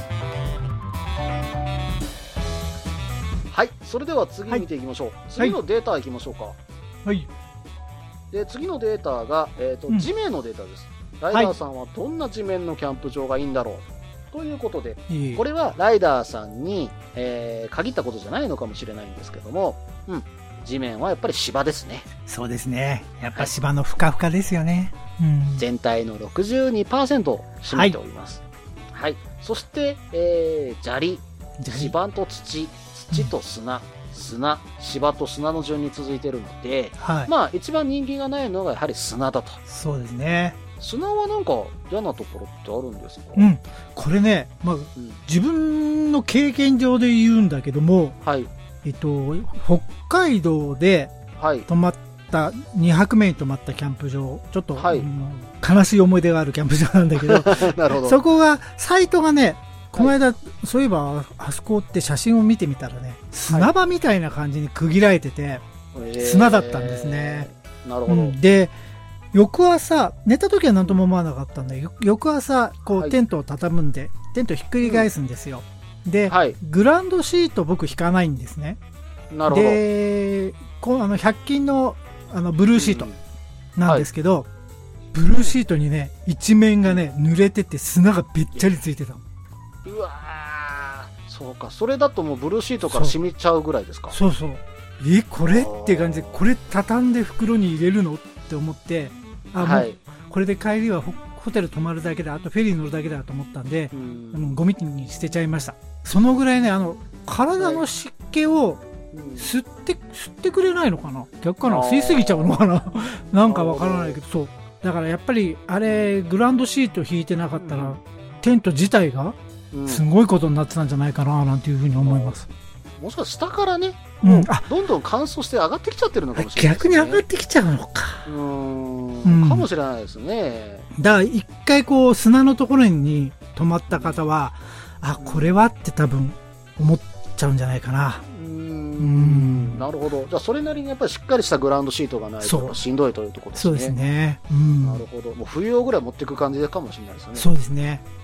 はい、それでは次はい見ていきましょう。次のデータいきましょうか。はい。で、次のデータが、えーとうん地名のデータです。ライダーさんはどんな地面のキャンプ場がいいんだろう、ということで、ええこれはライダーさんに、えー限ったことじゃないのかもしれないんですけども、うん、地面はやっぱり芝ですね。そうですね。やっぱ芝のふかふかですよね。うん。全体の62%を占めております。はい。そして、えー砂利、芝と土、土と砂、砂、芝と砂の順に続いてるので、はい。まあ一番人気がないのがやはり砂だと。そうですね。砂はなんか嫌なところってあるんですか、うん。これね、まあ、自分の経験上で言うんだけども、はい、えっと、北海道ではい、泊まった、2泊目に泊まったキャンプ場、ちょっと、はいうん悲しい思い出があるキャ ンプ場 なんだけど、なるほど。そこが、サイトがね、この間、そういえば、あそこって写真を見てみたらね、砂場みたいな感じに区切られてて、えー砂だったんですね。なるうほど。ん、で翌朝寝た時は何とも思わなかったんだけど翌朝こはういテントを畳むんで、テントをひっくり返すんですよ、で、はい、グランドシート僕引かないんですねなるほど。でこうあの100均のあのブルーシートうんなんですけど、ブルーシートにね一面がね濡れてて砂がべっちゃりついてたのうわーそうか、それだともうブルーシートから染みちゃうぐらいですか。そうそうえこれって感じでこれ畳んで袋に入れるのって思ってあ、もうはい。これで帰りはホホテル泊まるだけだあとフェリー乗るだけだと思ったんでう、うんん、ゴミに捨てちゃいましたそのぐらいねあの体の湿気をうん吸って吸ってくれないのかな逆かなあー吸いすぎちゃうのかな なんかわからないけどそうだからやっぱりあれグランドシート引いてなかったら、うんテント自体がうんすごいことになってたんじゃないかななんていうふうに思います、もしかしたら下からね、うんもうあどんどん乾燥して上がってきちゃってるのかもしれないです逆ね、に上がってきちゃうのかうーうんんかもしれないですね。だから一回こう砂のところに止まった方はあこれはって多分思っちゃうんじゃないかなうー。うんんなるほど。じゃあ、それなりにやっぱりしっかりしたグラウンドシートがないそとうしんどいというところですそうね。ですねうんなるほど。もう冬用ぐらい持っていく感じかもしれないですね。そうですね